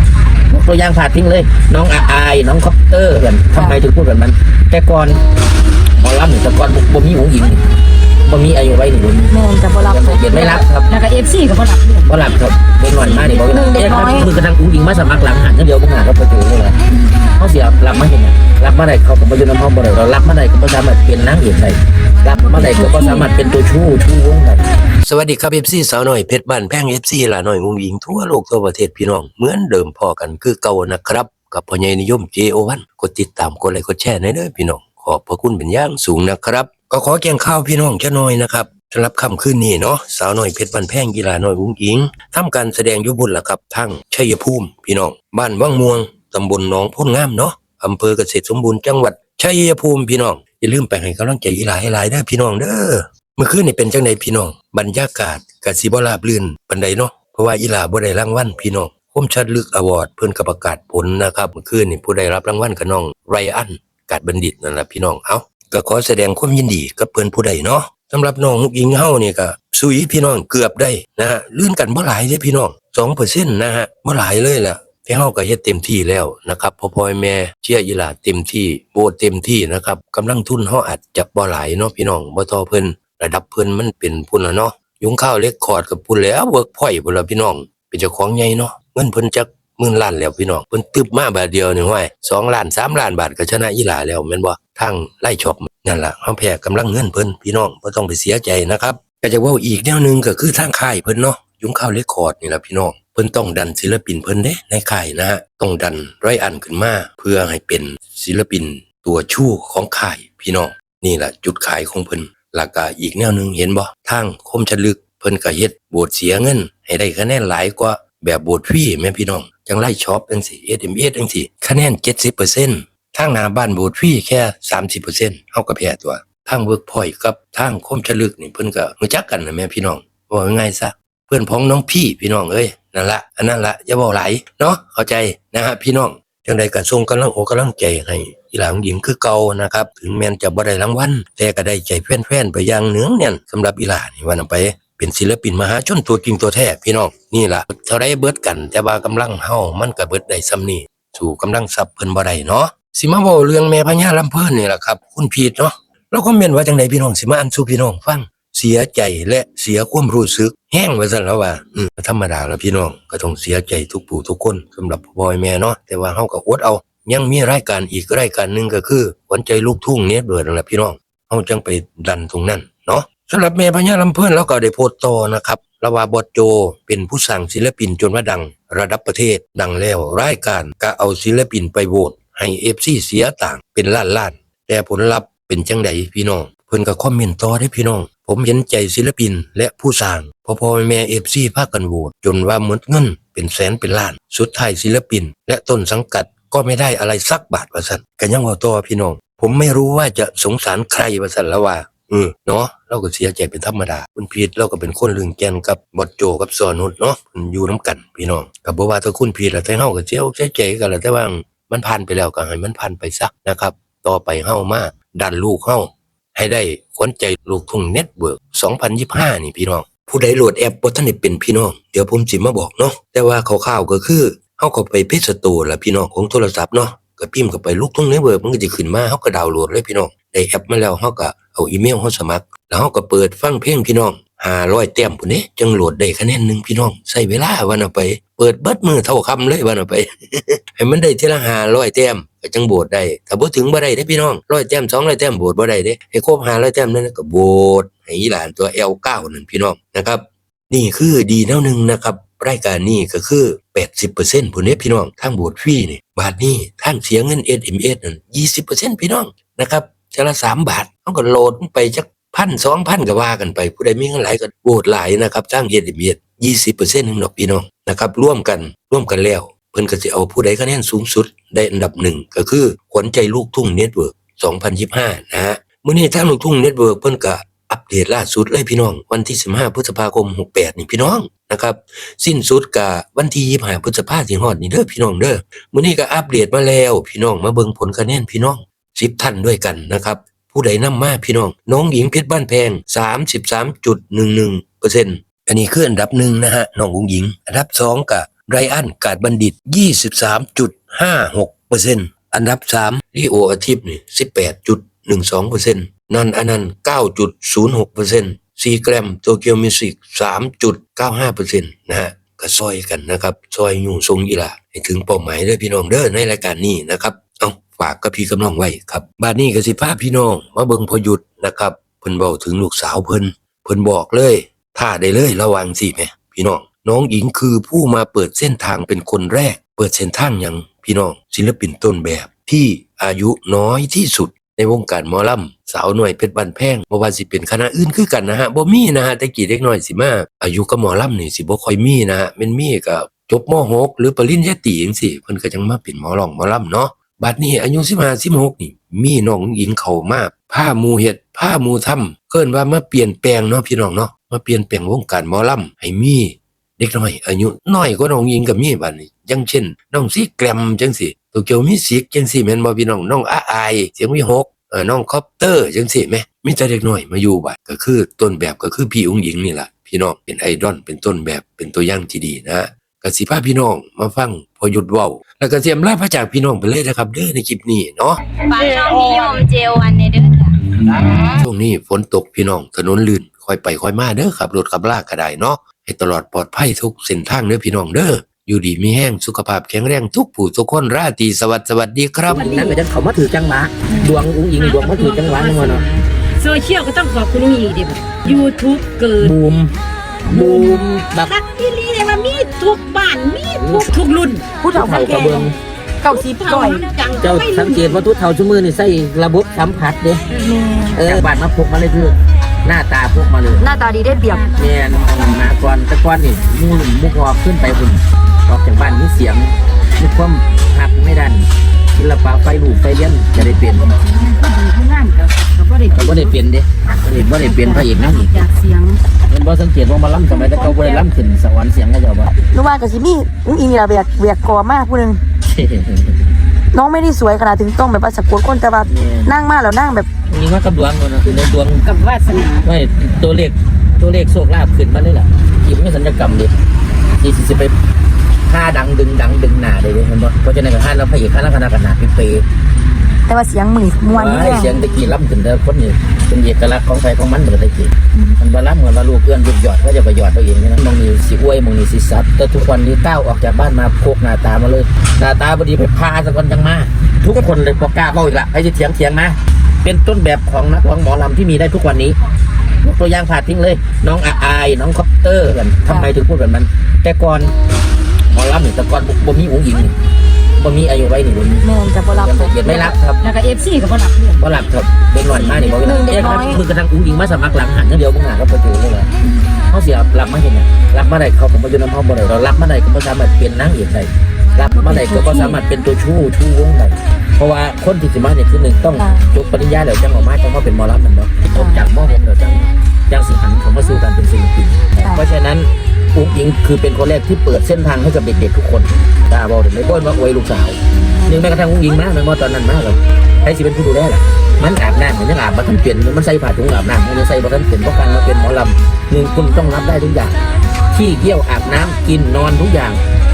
ยกตัวอย่างผ่าดทิ้งเลย น้องอาอาย น้องคอปเตอร์กันทำไมถึงพูดแบบนั้น แต่ก่อน ลำนี่แต่ก่อนบ่มีหงหญิงบ่มีอายุไว้นี่บ่มีแม่นจะบ่รับเด็กไม่รับครับแล้วก็เอฟซีก็บ่รับเนี่ย บ่รับครับเป็นวันมากนี่บอกหนึ่งเด็กน้อย มือกระทั่งอุ้งอิงมาสมัครหลังหันเดียวบ่หาก็ประตูเลยเขาเสียรับมาเห็นไงรับมาได้เขาก็บ่อยู่น้ำห้องบ่ได้เรารับมาได้ก็บ่สามารถเป็นนางเอกได้รับมาได้ก็บ่สามารถเป็นตัวชู้ชู้วงได้ สวัสดีครับ FC สาวหน่อยเพชรบ้านแพง FC หลาหน่อยงงหญิงทั่วโลกทั่วประเทศพี่น้อง เหมือนเดิมพอกันคือเก่านะครับ กับพ่อใหญ่นิยม JO1 กดติดตามกดไลค์กดแชร์ในเด้อพี่น้อง ขอบพระคุณเป็นอย่างสูงนะครับ ก็ขอแจ้งข่าวพี่น้องจะน่อยนะครับสำหรับค่ำคืนนี้เนาะสาวน่อยเพชรบ้านแพงกีฬาน่อยงงหญิงทำการแสดงยุบุญละครับทั้งชัยภูมิพี่น้อง บ้านว่างม่วงตำบลหนองพ่นงามเนาะอำเภอเกษตรสมบูรณ์จังหวัดชัยภูมิพี่น้องอย่าลืมไปให้กำลังใจอีหลายหลายๆเด้พี่น้องเด้อเมื่อคืนนี่เป็นจังไดพี่น้อง บรรยากาศกสิบราบรื่นปานใดเนาะเพราะว่าอีหลาบ่ได้รางวัลพี่น้องคมชัดลึกอวอร์ดเพิ่อนก็ประกาศผลนะครับเมื่อคืนนี่ผู้ได้รับรางวัลก็น้องไรอัน กาดบัณฑิตนั่นล่ะพี่น้องเอ้าก็ขอแสดงความยินดีกับเพิ่อนผู้ใดเนาะสำหรับน้องลูกหญิงเฮ้านี่ก็สุยพี่น้องเกือบได้นะฮะลื่นกันบ่หลายเด้พี่น้อง2%นต์นะฮะบ่หลายเลยล่ะแต่เฮาก็เฮ็ดเต็มที่แล้วนะครับพ่อพ่อแม่เชียร์อีหลาเต็มที่โบเต็มที่นะครับกำลังทุนเฮาอาจจะบ่หลายเนาะพี่น้องบ่ทอเพิ่นระดับเพิ่นมันเป็นพุ่นละเนาะยุงข้าวเล็กคอร์ดกับพุ่นแล้วเวิร์กพ่อยพุ่นละพี่น้อง เป็นเจ้าของใหญ่เนาะเงินเพิ่นจัก หมื่นล้านแล้วพี่น้องเพิ่นตึบมาบาทเดียวนี่ห้วย2ล้าน3ล้านบาทก็ชนะอีหลาแล้วแม่นบ่ทางไล่ช็อปนั่นล่ะเฮาแพ้กำลังเงินเพิ่นพี่น้องบ่ต้องไปเสียใจนะครับก็จะว้าอีกแนวนึงก็คือทางค่ายเพิ่นเนาะยุงข้าวเล็กคอร์ดนี่ล่ะพี่น้องเพิ่นต้องดันศิลปินเพิ่นเด้ในค่ายนะฮะต้องดันร้อยอันขึ้นมาเพื่อให้เป็นศิลปินตัวชู้ของค่ายพี่น้องนี่แหละจุดขายของเพิ่นแล้วก็อีกแนวหนึงเห็นบ่ทางคมชลึกเพิ่นก็เฮ็ดโบสเสียเงิน ให้ได้คะแนนหลายกว่าแบบโบสฟรีแม่พี่น้อง จังไล่ช็อปจังซี่ SMS จังซี่คะแนน70%ทางหน้าบ้านโบสฟรีแค่30%เปอร์เซ็นเฮาก็แพ้ตัวทางเวิร์กพอยกับทางคมชลึกนี่เพิ่นก็รู้จักกันนะแม่พี่น้องว่าง่ายซะเพื่อนพ้องน้องพี่พี่น้องเอ้ยนั่นละอันนั้นละอย่าบอกหลายเนาะเข้าใจนะฮะพี่น้องจังใดก็ส่งกำลังอกกำลังใจให้อีหลานหญิงคือเก่านะครับ ถึงแม้นจะบ่ได้รางวัลแต่ก็ได้ใจแฟนๆไปอย่างเนืองแน่นสำหรับอีหลานี่ว่านํไป เป็นศิลปินมหาชนตัวจริงตัวแท้พี่น้องนี่ล่ะเท่าไรเบิดกัน แต่ว่ากำลังเฮามันก็เบิดได้ซ้ำนี่สู่กำลังทรัพย์เพิ่นบ่ได้เนาะสิมาเว้าเรื่องแม่พญาลำเพิ่นนี่แหละครับ คุณพีทเนาะแล้วคอมเมนต์ว่าจังไดพี่น้องสิมาอ่านสู่พี่น้องฟังเสียใจและเสียความรู้สึก แห้งไปซะแล้วว่าธรรมดาแล้วพี่น้องก็ต้องเสียใจทุกผู้ทุกคนสำหรับพ่อแม่เนาะแต่ว่าเฮาก็อดเอา ยังมีรายการอีกรายการหนึ่งก็คือขวัญใจลูกทุ่งเน็ตเบิดนั่นแหละพี่น้องเฮาจังไปดันตรงนั้นเนาะ สำหรับแม่พญาลำเพิ่นแล้วก็ได้โพสต์ต่อนะครับระว่าบอดโจ เป็นผู้สั่งศิลปินจนว่าดัง ระดับประเทศ ดังแล้วรายการก็เอาศิลปินไปโหวตให้ FC เสียต่างเป็นล้านล้านแต่ผลลัพธ์เป็นจังไดพี่น้อง เพิ่นก็คอมเมนต์ต่อได้พี่น้อง ผมเห็นใจศิลปินและผู้สร้างพอพอแม่เอฟซีพากันโหวตจนว่าหมดเงินเป็นแสนเป็นล้าน สุดท้ายศิลปิน และต้นสังกัดก็ไม่ได้อะไรสักบาทว่าซั่นก็ยังว่าต่อพี่น้อง ผมไม่รู้ว่าจะสงสารใครว่าซั่นล้วว่า อือเนาะเราก็เสียใจเป็นธรรมดาคุณพีทเราก็เป็นคนลึงแกนกับบอดโจกับซอนุชเนาะมันอยู่น้กันพี่น้องก็บ่ว่าแตะคุณพีทแล้วแต่เฮาก็เสียอกเสียใจกันแล้วแต่ว่ามันผ่านไปแล้วก็ให้มันผ่านไปซะนะครับ ต่อไปเฮามาดันลูกเฮาให้ได้ขวัญใจลูกทุ่งเน็ตเวิร์ก2025 นี่พี่น้อง ผู้ใดโหลดแอปบ่ทันได้เป็นพี่น้อง เดี๋ยวผมสิมาบอกเนาะแต่ว่าคร่าวๆก็คือเฮาเขาไปเพจสตร์ละพี่น้องของโทรศัพท์เนาะก็พิมพ์เข้าไปลูกทุ่งเน็ตเวิร์กมันก็จะขึ้นมาเฮาก็ดาวน์โหลดเลยพี่น้อง ได้แอปมาแล้วเฮาก็เอาอีเมลเฮาสมัคร แล้วเฮาก็เปิดฟังเพลงพี่น้อง500แต้มพุ่นเด้จังโหลดได้คะแนนหนึ่งพี่น้องใช้เวลาวันเอาไป เปิดเบิดมือเท่าคำเลยวันเอาไป ให้มันได้ทีละ500แต้มก็จังโบดได้ถ้าบ่ถึงบ่ได้เด้พี่น้อง100แต้ม200แต้มโบดบ่ได้เด้ให้ครบ500แต้มนั่นก็โบดให้อีหลานตัว L9 นั่นพี่น้องนะครับ นี่คือดีแนวหนึงนะครับรายการนี้ก็คือ 80%ผู้นี้พี่น้องทางโบดฟรีนี่ บาทนี้ทางเสียเงิน SMS นั่น20%พี่น้องนะครับ จะละ3บาทเฮาก็โหลดไปจักพันสองพันก็ว่ากันไป ผู้ใดมีเงินหลายก็โหวตหลายนะครับทาง SMS 20%นึงดอกพี่น้องนะครับร่วมกันร่วมกันแล้ว เพิ่นก็สิเอาผู้ใดคะแนนสูงสุดได้อันดับหนึ่งก็คือขวัญใจลูกทุ่งเน็ตเวิร์ก2025 นะฮะมื้อนี้ทางลูกทุ่งเน็ตเวิร์กเพิ่นก็อัปเดตล่าสุดเลยพี่น้อง วันที่ 15 พฤษภาคม 68 นี่พี่น้องนะครับสิ้นสุดกะวันที่25พฤษภาคมสิฮอดนี่เด้อพี่น้องเด้อมื้อนี้ก็อัปเดตมาแล้วพี่น้องมาเบิ่งผลคะแนนพี่น้อง 10ท่านด้วยกันนะครับ ผู้ใดนำมาพี่น้อง น้องหญิงเพชรบ้านแพง 33.11%อันนี้คืออันดับหนึ่งนะฮะน้องอุ้งหญิง อันดับสองกับไรอันกาดบัณฑิต 23.56%อันดับสามลีโออาทิตย์นี่18.12%นันอนันต์9.06%ซีแกรมโตเกียวมิวสิก3.95%นต์นะฮะก็ซอยกันนะครับ ซอยอยู่ทรงอีลาให้ถึงเป้าหมายเด้อพี่น้องเด้อในรายการนี้นะครับ ฝากกับพี่กับน้องไว้ครับบ้าดนี้ก็สิพาพี่น้องมาเบิ่งพอหยุดนะครับเพิ่นเว้าถึงลูกสาวเพิ่นเพิ่นบอกเลยท่าได้เลยระวังสิแม่พี่น้อง น้องหญิงคือผู้มาเปิดเส้นทางเป็นคนแรก เปิดเส้นทางหยังพี่น้อง ศิลปินต้นแบบที่อายุน้อยที่สุดในวงการหมอลำสาวหน่วยเพชรบันแพงบ่ว่าสิเป็นคณะอื่นคือกันนะฮะบ่มีนะฮะแต่กี่เด็กน้อยสิมาอายุกับหมอลำนี่สิบ่ค่อยมีนะฮะแม่นมีก็จบม .6 หรือปริญญาตรีจังซี่เพิ่นก็จังมาเป็นหมอร้องหมอลำเนาะ บัดนี้อายุ15 16นี่ มีน้องหญิงเขามาผ้ามูเฮ็ดผ้ามูทำเกินว่ามาเปลี่ยนแปลงเนาะพี่น้องเนาะมาเปลี่ยนแปลงวงการหมอลำให้มีเด็กน้อย อายุน้อยกว่าน้องหญิงก็มีบัดนี้ย่างเช่นน้องซีแกรมจังซี่ตัวเกียวมีสิกจังซี่แม่นบ่พี่น้องน้องอาอายเสียงวิหกเออน้องคอปเตอร์จังซี่แหมมีแต่เด็กน้อยมาอยู่บัดก็คือต้นแบบก็คือพี่อุ้งหญิงนี่แหละพี่น้องเป็นไอดอลเป็นต้นแบบเป็นตัวอย่างที่ดีนะ ฮะก็สิพาพี่น้องมาฟังพอหยุดเว้า แล้วก็เตรียมลาพระจากพี่น้องไปเลยนะครับ เด้อในคลิปนี้เนาะฝากช่องนิยมเจลวันในเด้อจ้ะช่วงนี้ฝนตกพี่น้องถนนลื่นค่อยไปค่อยมาเด้อขับรถขับลากก็ได้เนาะให้ตลอดปลอดภัยทุกเส้นทางเด้อพี่น้องเด้ออยู่ดีมีแห้งสุขภาพแข็งแรงทุกผู้ทุกคนราตรีสวัสดิ์สวัสดีครับนั่นก็จะเขามาถือจังหวะดวงอุ้งอิงดวงมาถือจังหวะนึงวะเนาะโซเชียลก็ต้องขอบคุณลุงอีดิยูทูบเกิดบูมบูมแบบ รักพี่ลีเลยว่ามีทุกบ้านมีทุกทุกรุ่นผู้เฒ่ากระเบืองเก่าสีเก่าจังเจ้าสังเกตว่าทุกเฒ่าชั่วมือนี่ใส่ระบบสัมผัสเด้เออบาดมาพกมาเลยคือหน้าตาพกมาเลยหน้าตาดีได้เปรียบแม่นมาก่อนแต่ก่อนนี่มูหนุ่มมุกออกขึ้นไปคุณออกจากบ้านมีเสียงมีความหักไม่ดันศิลปะไฟลูกไฟเลี้ยนจะได้เปลี่ยนผู้งานก็ก็ได้ก็บ่ได้เปลี่ยนเด้บ่ได้บ่ได้เปลี่ยนพระเอกนางเอกจากเสียงเห็นบ่สังเกตว่ามาล่ำสมัยแต่เขาบ่ได้ล่ำขึ้นสวรรค์เสียงเขาเจ้าบ่รู้ว่ากับซิมี่อุ้งอิงนี่ละแบกแบกกอมากผู้หนึงน้องไม่ได้สวยขนาดถึงต้องแบบว่าสะกดคนแต่ว่านั่งมากแล้วนั่งแบบนี่ว่ากับดวงก่อนนะคือในดวงกับวาสนาไม่ตัวเลขตัวเลขโชคลาภขึ้นมาเลยล่ะยิ้มไม่สัญญกรรมดิที่สิไปค่าดังดึงดังดึงหน้าได้เลยเห็นบ่เพราะฉะนั้นก็ค่าเราพระเอกค่าลักษณะกันหน้าเป๊ะ แต่ว่าเสียงมือมวนนี่ยแหละเสียงตะกี้ล่ำขึ้นแต่คนนี้เป็นเอกลักษณ์ของใครของมันเหมือนตะกี้มันบ่ล่ำเหมือนว่าลูกเอื้อนลูกหยอดก็จะไปหยอดตัวเองนี่นะมองนี่สิอวยมองนี่สิซับแต่ทุกวันนี้ก้าวออกจากบ้านมาโคกหน้าตามาเลยหน้าตาบดีไปพาสักคนจังมา ทุกคนเลยพอกล้าเบ้าอีกละให้จะเถียงเถียงนะเป็นต้นแบบของนักร้องหมอลำที่มีได้ทุกวันนี้ตัวอย่างผ่าทิ้งเลย น้องอาอาย น้องคอปเตอร์กันทำไมถึงพูดแบบนั้น แต่ก่อนหมอลำนี่แต่ก่อนบ่บ่มีอุ้งอิง บ่มีอายุไว้นี่บ่มีแม่นจะบ่รับยังเกียรติไม่รับครับแล้วก็เอฟซีก็บ่รับเรื่องบ่รับครับเด็กหน่อยมากนี่บอกว่าหนึ่งเด็กเอ๊ะน้อยมึงกระทั่งอุ้งอิงมาสมัครหลังหันอย่างเดียวมึงหาก็ประจูเลยเหรอเขาเสียรับมาเห็นเนี่ยรับมาได้เขาผมมาอยู่น้ำพ่อบ่ได้เรารับมาได้ก็บ่สามารถเป็นนางเอกได้รับมาได้ก็บ่สามารถเป็นตัวชู้ชู้วงได้เพราะว่าคนที่สิมาเนี่ยคือหนึ่งต้องจบปริญญาแล้วจังออกมาต้องมาเป็นหมอลำมันบ่จบจากม .6 แล้วจังจังสิหันเขามาสู่การเป็นศิลปินเพราะฉะนั้น อุ้งอิงคือเป็นคนแรกที่เปิดเส้นทางให้กับเด็กๆทุกคนตาบอกถึงไม่บ่นว่าอวยลูกสาวหนึ่งแม้กระทั่งอุ้งอิงมาแม้ว่าตอนนั้นมาแล้วใครสิเป็นผู้ดูแลล่ะมันอาบน้ำมันยังอาบมาทันเปลี่ยนมันใส่ผ้าถุงอาบน้ำมันยังใส่มาทันเปลี่ยนเพราะการมาเป็นหมอลำหนึ่งคุณต้องรับได้ทุกอย่างที่เที่ยวอาบน้ำกินนอนทุกอย่าง